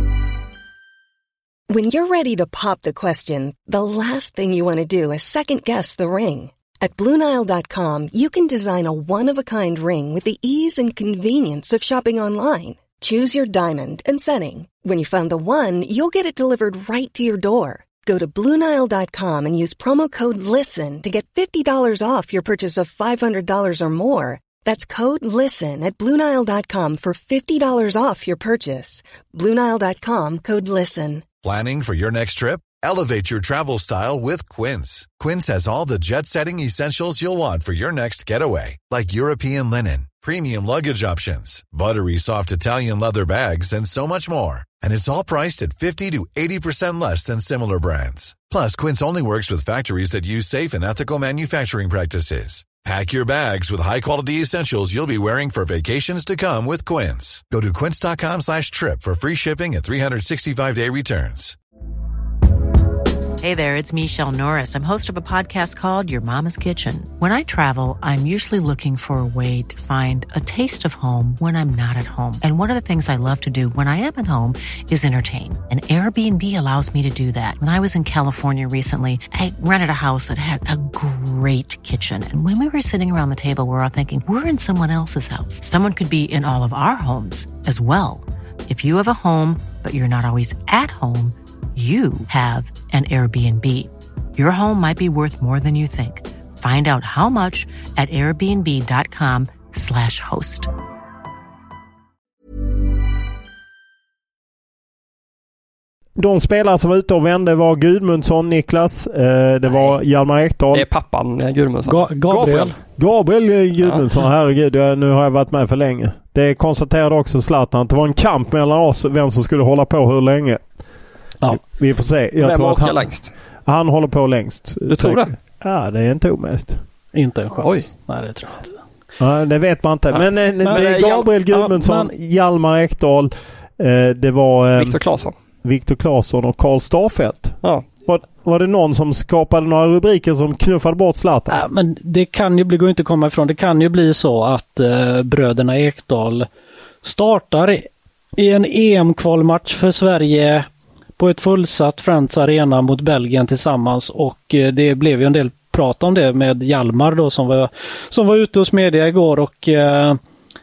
When you're ready to pop the question, the last thing you want to do is second guess the ring. At Bluenile.com, you can design a one of a kind ring with the ease and convenience of shopping online. Choose your diamond and setting. When you find the one, you'll get it delivered right to your door. Go to Bluenile.com and use promo code LISTEN to get $50 off your purchase of $500 or more. That's code LISTEN at Bluenile.com for $50 off your purchase. Bluenile.com code LISTEN. Planning for your next trip? Elevate your travel style with Quince. Quince has all the jet setting essentials you'll want for your next getaway, like European linen, premium luggage options, buttery soft Italian leather bags, and so much more. And it's all priced at 50 to 80% less than similar brands. Plus, Quince only works with factories that use safe and ethical manufacturing practices. Pack your bags with high-quality essentials you'll be wearing for vacations to come with Quince. Go to quince.com slash trip for free shipping and 365-day returns. Hey there, it's Michelle Norris. I'm host of a podcast called Your Mama's Kitchen. When I travel, I'm usually looking for a way to find a taste of home when I'm not at home. And one of the things I love to do when I am at home is entertain. And Airbnb allows me to do that. When I was in California recently, I rented a house that had a great kitchen. And when we were sitting around the table, we're all thinking, we're in someone else's house. Someone could be in all of our homes as well. If you have a home, but you're not always at home, you have an Airbnb. Your home might be worth more than you think. Find out how much at airbnb.com/slash host. De spelare som var ute och vände var Gudmundsson, Niklas. Eh, det var Hjalmar Ekdal. Det är pappan eh, Gudmundsson. Ga- Gabriel. Gabriel eh, Gudmundsson, herregud. Nu har jag varit med för länge. Det konstaterade också Zlatan. att Det var en kamp mellan oss vem som skulle hålla på hur länge. Ja. Vi får se. Jag Vem tror att orkar han, längst? han håller på längst. Du tror det? Ja, det är inte omöjligt. Inte en chans. Oj. Nej, det tror jag inte. Ja, det vet man inte. Ja. Men, eh, det Men, är eh, Gabriel Hjal- Gudmundsson, ja, Hjalmar Ekdal. Eh, det var eh, Viktor Claesson. Viktor Claesson och Karl Starfelt. Ja. Var, var det någon som skapade några rubriker som knuffade bort Zlatan? Ja, men det kan ju bli, går inte att komma ifrån, det kan ju bli så att eh, bröderna Ekdal startar i en EM-kvalmatch för Sverige på ett fullsatt Friends Arena mot Belgien tillsammans och eh, det blev ju en del prat om det med Hjalmar då som var, som var ute hos media igår och eh,